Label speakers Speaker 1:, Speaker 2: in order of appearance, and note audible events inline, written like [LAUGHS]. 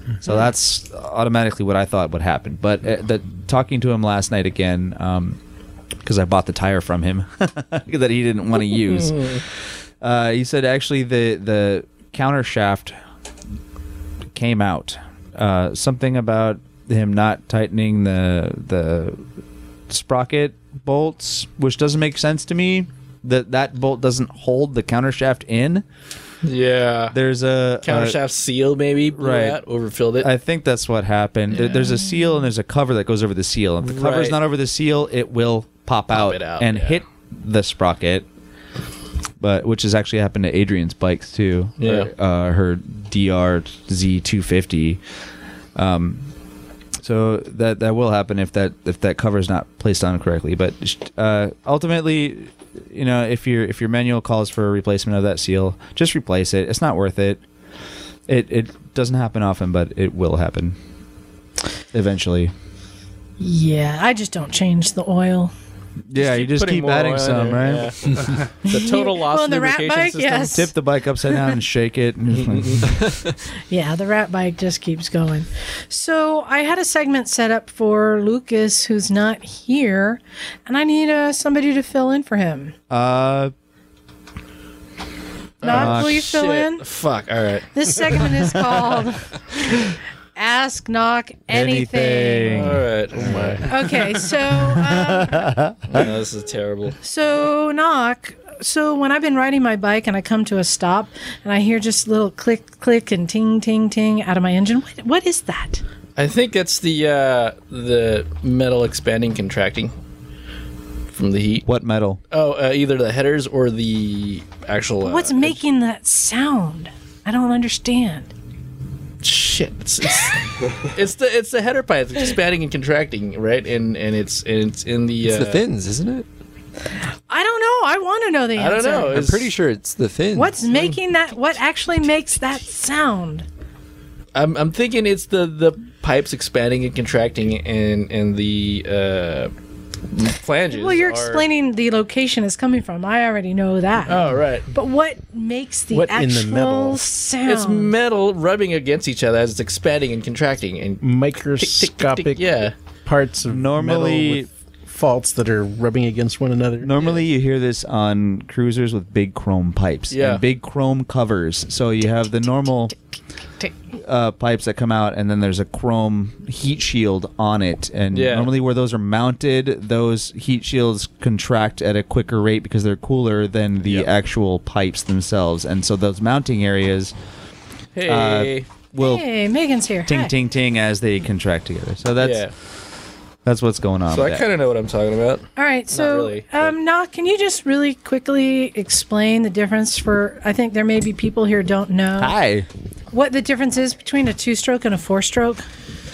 Speaker 1: So that's automatically what I thought would happen. But uh, the, talking to him last night again, um, because I bought the tire from him [LAUGHS] that he didn't want
Speaker 2: [LAUGHS]
Speaker 1: to use, uh, he said actually the the counter shaft came out. Uh, something about him not tightening the the sprocket bolts, which doesn't make sense to me. That that bolt doesn't hold the countershaft in.
Speaker 2: Yeah.
Speaker 1: There's a
Speaker 2: Countershaft
Speaker 1: a-
Speaker 2: seal, maybe. blew
Speaker 1: right.
Speaker 2: out, overfilled it.
Speaker 1: I think that's what happened. There- There's a seal and there's a cover that goes over the seal. If the cover's
Speaker 2: Right.
Speaker 1: not over the seal, it will pop, out,
Speaker 2: it out,
Speaker 1: and
Speaker 2: yeah.
Speaker 1: hit the sprocket. But which has actually happened to Adrian's bikes too.
Speaker 2: Yeah.
Speaker 1: Her, uh, her DRZ 250. Um, So that that will happen if that if that cover is not placed on correctly. But uh, ultimately, you know, if your if your manual calls for a replacement of that seal, just replace it. It's not worth it. It it doesn't happen often, but it will happen eventually.
Speaker 3: yeah, I just don't change the oil.
Speaker 1: Yeah, you just
Speaker 2: Putting
Speaker 1: keep
Speaker 2: more oil
Speaker 1: adding
Speaker 2: in
Speaker 1: some,
Speaker 2: it,
Speaker 1: right?
Speaker 2: yeah. [LAUGHS] the total loss
Speaker 3: Well,
Speaker 2: of
Speaker 3: the rat
Speaker 2: lubrication
Speaker 3: bike,
Speaker 2: system.
Speaker 3: yes.
Speaker 1: Tip the bike upside down and
Speaker 2: [LAUGHS]
Speaker 1: shake it. [LAUGHS]
Speaker 3: Yeah, the rat bike just keeps going. So I had a segment set up for Lucas, who's not here, and I need uh, somebody to fill in for him.
Speaker 1: uh, Ah,
Speaker 3: Not will you fill
Speaker 2: Shit.
Speaker 3: in?
Speaker 2: Fuck. All right.
Speaker 3: This segment is called Ask Knock Anything.
Speaker 1: Anything.
Speaker 2: All right. Oh my.
Speaker 3: Okay, so um,
Speaker 2: No, this is terrible.
Speaker 3: So knock. So when I've been riding my bike and I come to a stop and I hear just little click, click, and ting, ting, ting out of my engine, what, what is that?
Speaker 2: I think that's the uh, the metal expanding, contracting from the heat.
Speaker 1: what metal?
Speaker 2: Oh, uh, either the headers or the actual. Uh,
Speaker 3: What's making that sound? I don't understand.
Speaker 2: shit. It's, it's, [LAUGHS] it's the it's the header pipe. It's expanding and contracting, right? And and it's and it's in the.
Speaker 4: It's
Speaker 2: uh,
Speaker 4: the fins, isn't it?
Speaker 3: I don't know. I want to know the
Speaker 2: I
Speaker 3: answer.
Speaker 2: don't know.
Speaker 4: I'm
Speaker 2: It's-
Speaker 4: pretty sure it's the fins.
Speaker 3: What's making that? What actually makes that sound?
Speaker 2: I'm I'm thinking it's the the pipes expanding and contracting, and and the uh, flanges.
Speaker 3: Well, you're
Speaker 2: are-
Speaker 3: explaining the location it's coming from. I already know that.
Speaker 2: Oh right.
Speaker 3: but what makes the
Speaker 5: What in the
Speaker 3: actual
Speaker 5: metal?
Speaker 3: sound?
Speaker 2: It's metal rubbing against each other as it's expanding and contracting, and tick, tick,
Speaker 5: Microscopic
Speaker 2: tick, [LAUGHS] yeah.
Speaker 5: parts of
Speaker 1: Normally-
Speaker 5: metal with faults that are rubbing against one another.
Speaker 1: Normally, you hear this on cruisers with big chrome pipes
Speaker 2: Yeah.
Speaker 1: and big chrome covers. So you have the normal uh, pipes that come out, and then there's a chrome heat shield on it. And
Speaker 2: Yeah.
Speaker 1: normally, where those are mounted, those heat shields contract at a quicker rate because they're cooler than the actual pipes themselves. And so those mounting areas
Speaker 4: Uh,
Speaker 2: Hey.
Speaker 1: will
Speaker 3: hey, Megan's here.
Speaker 1: ting
Speaker 3: Hi.
Speaker 1: ting ting as they contract together. So that's
Speaker 2: yeah.
Speaker 1: that's what's going on.
Speaker 2: So
Speaker 1: with
Speaker 2: I
Speaker 1: that.
Speaker 2: kind of know what I'm talking about.
Speaker 3: All right, so
Speaker 2: really,
Speaker 3: um, now can you just really quickly explain the difference for? I think there may be people here don't know
Speaker 1: Hi.
Speaker 3: what the difference is between a two-stroke and a four-stroke.